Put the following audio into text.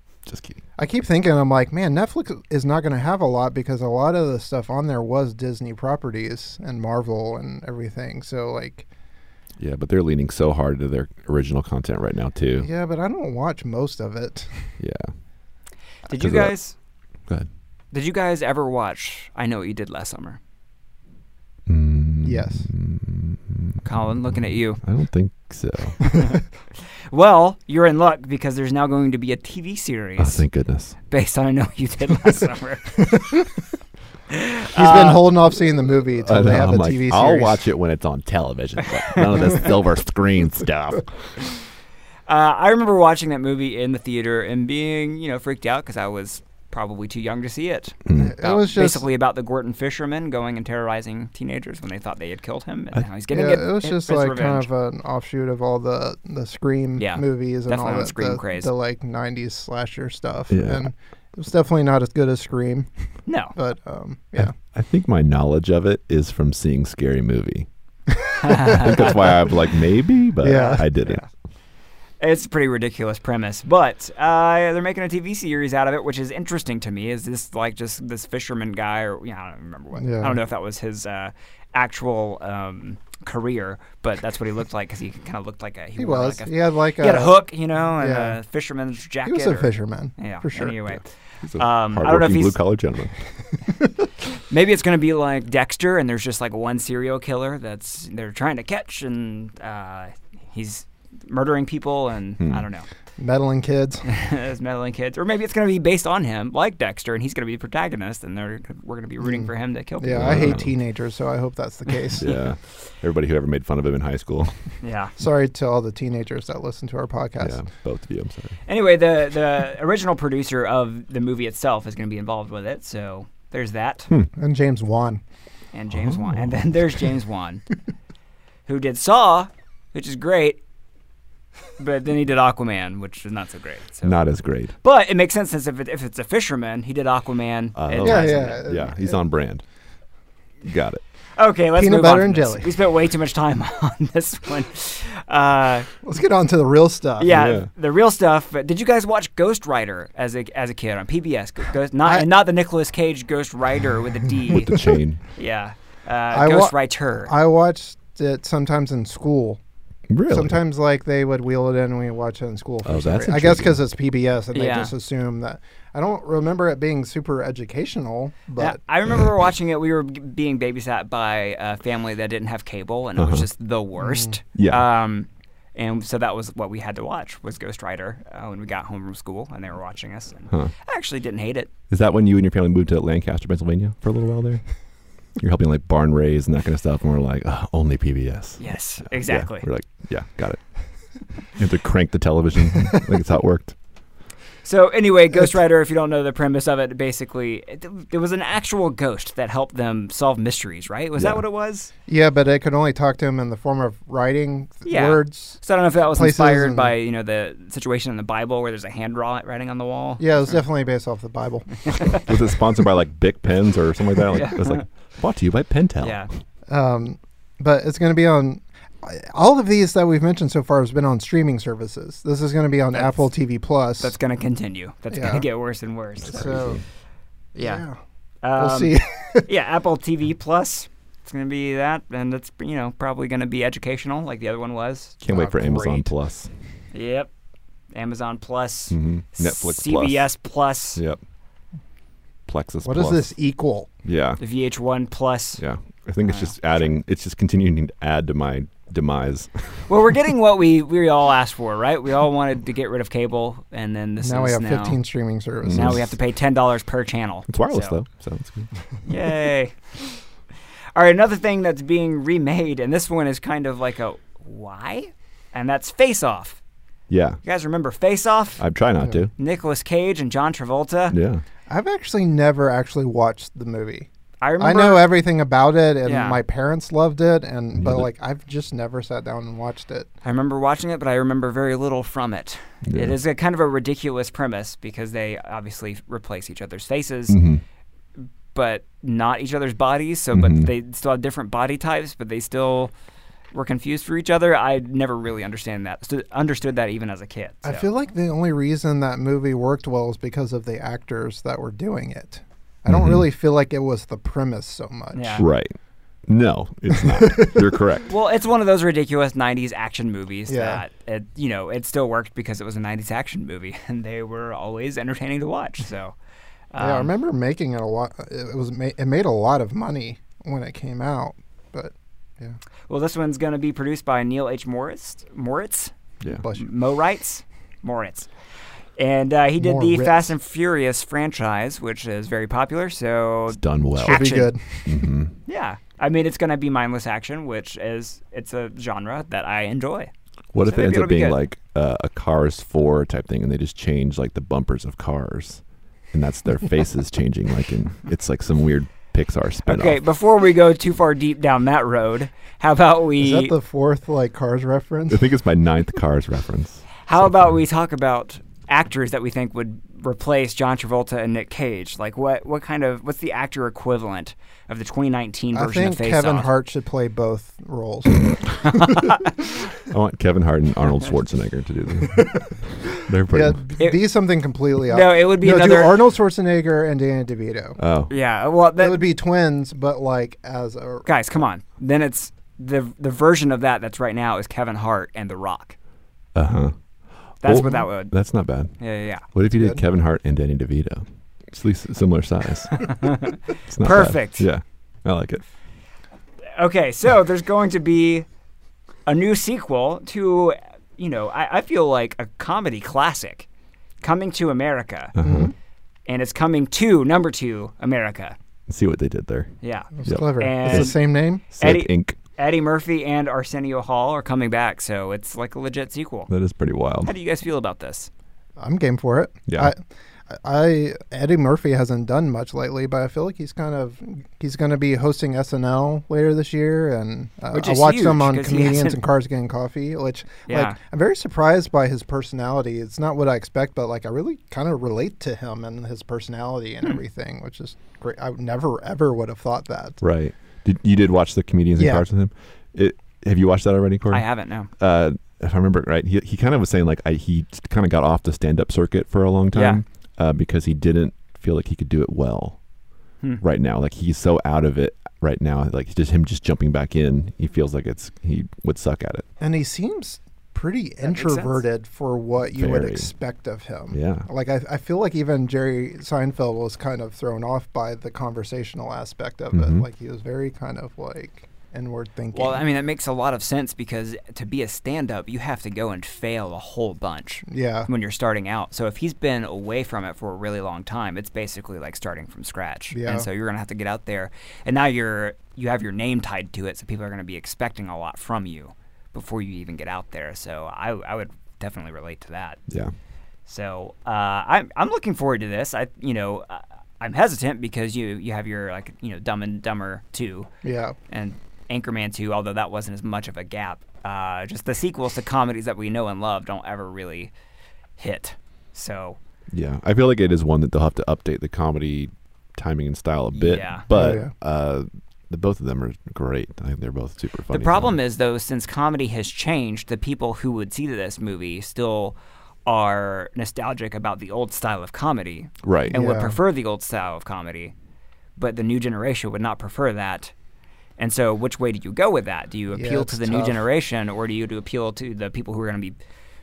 Just kidding. I keep thinking, I'm like, man, Netflix is not going to have a lot because a lot of the stuff on there was Disney properties and Marvel and everything. So, like, Yeah, but they're leaning so hard to their original content right now too. yeah, but I don't watch most of it. Yeah. Did you Because of that. guys? Go ahead. Did you guys ever watch? I know what you did last summer. yes. Colin, looking at you. Mm, I don't think so. Well, you're in luck because there's now going to be a TV series Oh, thank goodness. based on I know what you did last summer. he's Uh, been holding off seeing the movie until they have a TV series. I'll watch it when it's on television. But none of this silver screen stuff. Uh, I remember watching that movie in the theater and being, you know, freaked out because I was probably too young to see it. It Mm. was just. basically about the Gorton fisherman going and terrorizing teenagers when they thought they had killed him, and now he's getting yeah, it. it was his just like revenge. kind of an offshoot of all the the Scream Yeah, movies and all definitely on that Scream the, craze. the like '90s slasher stuff. Yeah. And it was definitely not as good as Scream, no. but um, yeah, I think my knowledge of it is from seeing Scary Movie. I think that's why I'm like maybe, but Yeah. I didn't. It's a pretty ridiculous premise, but uh, they're making a TV series out of it, which is interesting to me. Is this like just this fisherman guy, or you know, I don't remember what? Yeah. I don't know if that was his uh, actual um, career, but that's what he looked like because he kind of looked like a he, he wore, was. Like a, he had like he had a hook, you know, and Uh, Yeah. a fisherman's jacket. He was a or- fisherman, Yeah, for sure. Anyway, He's a Um, I don't know if hardworking he's- blue collar gentleman. Maybe it's going to be like Dexter, and there's just like one serial killer that's they're trying to catch, and uh, he's murdering people, and Hmm. I don't know, meddling kids. as meddling kids. Or maybe it's going to be based on him, like Dexter, and he's going to be the protagonist, and they're we're going to be rooting for him to kill. Hmm. Yeah, people. I Wow. hate teenagers, so I hope that's the case. Yeah, everybody who ever made fun of him in high school. yeah. Sorry to all the teenagers that listen to our podcast. Yeah, both of you. I'm sorry. Anyway, the the original producer of the movie itself is going to be involved with it, so there's that. And James Wan. and James Wan. And Oh. then there's James Wan, who did Saw, which is great, but then he did Aquaman, which is not so great. So. Not as great. But it makes sense since if, it, if it's a fisherman, he did Aquaman. Uh, It oh, Yeah, ties in. yeah. Yeah, he's on brand. Got it. Okay, let's Peanut move butter on and from this. jelly. We spent way too much time on this one. Uh, Let's get on to the real stuff. yeah, Yeah. the real stuff. But did you guys watch Ghost Rider as a as a kid on PBS? Go- Ghost, not I- and not the Nicolas Cage Ghost Rider with a D. With the chain. yeah, uh, wa- Ghost Rider. I watched it sometimes in school. Really? Sometimes, like, they would wheel it in and we watch it in school. For Oh, some that's reason. I guess intriguing. because it's PBS and Yeah. they just assume that. I don't remember it being super educational, Yeah, but I remember watching it. We were g- being babysat by a family that didn't have cable, and it was just the worst. Yeah. Um, and so that was what we had to watch was Ghost Rider uh, when we got home from school, and they were watching us. And I actually didn't hate it. Is that when you and your family moved to Lancaster, Pennsylvania for a little while there? You're helping like barn raise and that kind of stuff, and we're like, "Ugh, only PBS. Yeah, Yes, exactly. we're like, yeah, got it. You have to crank the television. I think it's how it worked. So anyway, Ghost Rider, if you don't know the premise of it, basically it, it was an actual ghost that helped them solve mysteries, right? Was Yeah. that what it was? Yeah, but it could only talk to him in the form of writing th- Yeah. words. So I don't know if that was Places inspired and- by, you know, the situation in the Bible where there's a hand draw writing on the wall. Yeah, it was definitely based off the Bible. Was it sponsored by like Bic pens or something like that? Like, It was like brought to you by Pentel. Yeah. um, but it's going to be on all of these that we've mentioned so far has been on streaming services. This is going to be on Apple TV Plus. That's going to continue. That's going Yeah. to get worse and worse. so Yeah. we'll Um, see. yeah, Apple TV Plus. It's going to be that, and it's you know probably going to be educational, like the other one was. Can't wait for Amazon Oh, great. Plus. Yep, Amazon Plus, Mhm. Netflix CBS Plus, Yep. Plexus. what Plus. does this equal? Yeah. VH1 Plus. Yeah. I think it's just adding. It's just continuing to add to my demise. Well, we're getting what we we all asked for, right? We all wanted to get rid of cable, and then this now we is have now, 15 streaming services. Now we have to pay ten dollars per channel. Mm-hmm. It's wireless So- though, so it's good. Yay. All right, another thing that's being remade, and this one is kind of like a why? And that's Face Off. Yeah. You guys remember Face Off? I try not to. Nicolas Cage and John Travolta. Yeah. I've actually never actually watched the movie. I remember. I know everything about it, and Yeah. my parents loved it, and but but- like I've just never sat down and watched it. I remember watching it, but I remember very little from it. Yeah. It is a kind of a ridiculous premise because they obviously replace each other's faces, Mm. Mm-hmm. but not each other's bodies. So, but they still have different body types, but they still were confused for each other. I never really understand that. stu- understood that even as a kid. I so. feel like the only reason that movie worked well is because of the actors that were doing it. I don't really feel like it was the premise so much. Mm-hmm. Yeah. Right. No, it's not. You're correct. Well, it's one of those ridiculous '90s action movies Yeah. that it, you know it still worked because it was a '90s action movie, and they were always entertaining to watch. So, yeah, I um, remember making it a lot. It was ma- it made a lot of money when it came out, but yeah, well, this one's going to be produced by Neil H. Moritz, Moritz, Yeah. bless Mm-hmm. you. Moritz, Moritz, and uh, he did the Moritz. Fast and Furious franchise, which is very popular. So, It's done well. Mm-hmm. Sure. Be Action. good. yeah, I mean, it's going to be mindless action, which is it's a genre that I enjoy. What if So it maybe ends it'll up be being good. like uh, a Cars 4 type thing and they just change like the bumpers of cars and that's their faces changing like in it's like some weird Pixar spin Okay, before we go too far deep down that road, how about Is we that the fourth like Cars reference? I think it's my ninth Cars reference. How about we talk about actors that we think would replace John Travolta and Nick Cage? Like what what kind of what's the actor equivalent of the 2019 I version think of Face Kevin Off? Hart should play both roles. I want Kevin Hart and Arnold Schwarzenegger to do that. They're pretty. yeah, It- be something completely. Off. No, it would be no, another- do Arnold Schwarzenegger and Danny DeVito. Oh, Yeah, well it that would be twins, but like as a guys, come on. Then it's the the version of that that's right now is Kevin Hart and The Rock. uh huh. That's Oh. Well- what that would. That's not bad. Yeah, yeah, yeah. What if you did Kevin Hart and Danny DeVito? It's at least similar size. It's not bad. Perfect. Yeah, I like it. Okay, so there's going to be a new sequel to, you know, I, I feel like a comedy classic, Coming to America, Mm-hmm. and it's coming to number two America. See what they did there. Yeah, it's Yep. clever. it's And- the same name. Sip Eddie- Inc. Eddie Murphy and Arsenio Hall are coming back, so it's like a legit sequel. That is pretty wild. How do you guys feel about this? I'm game for it. Yeah. I, I Eddie Murphy hasn't done much lately, but I feel like he's kind of he's going to be hosting SNL later this year, and uh, Which I is watched him huge, on 'cause he Comedians hasn't- and Cars Getting Coffee, which Yeah. like I'm very surprised by his personality. It's not what I expect, but like I really kind of relate to him and his personality Hmm. and everything, which is great. I would never ever would have thought that. Right. Did you did watch the comedians Yeah. in cars with him? It, have you watched that already, Corey? I haven't, no. Uh, if I remember right, he he kind of was saying like I, he kind of got off the stand up circuit for a long time uh, because he didn't feel like he could do it well Hmm. right now. Like he's so out of it right now. Like just him just jumping back in, he feels like it's he would suck at it. And he seems pretty makes sense. introverted for what you would Very. expect of him. Yeah. Like I, I feel like even Jerry Seinfeld was kind of thrown off by the conversational aspect of Mm-hmm. it. Like he was very kind of like inward thinking. Well, I mean, that makes a lot of sense because to be a stand up, you have to go and fail a whole bunch. yeah. when you're starting out. So if he's been away from it for a really long time, it's basically like starting from scratch. Yeah. And so you're gonna have to get out there, and now you're you have your name tied to it, so people are gonna be expecting a lot from you before you even get out there. So I I would definitely relate to that. Yeah. So uh, I'm I'm looking forward to this. I you know uh, I'm hesitant because you you have your like you know Dumb and Dumber two Yeah. and Anchorman two, although that wasn't as much of a gap. Uh, just the sequels to comedies that we know and love don't ever really hit. So Yeah, I feel like it is one that they'll have to update the comedy timing and style a bit. Yeah. But Oh, uh, the both of them are great. I think they're both super funny. The problem is, though, since comedy has changed, the people who would see this movie still are nostalgic about the old style of comedy right? and would Yeah. prefer the old style of comedy, but the new generation would not prefer that. And so, which way do you go with that? Do you Yeah, appeal it's to the new tough. generation, or do you do appeal to the people who are going to be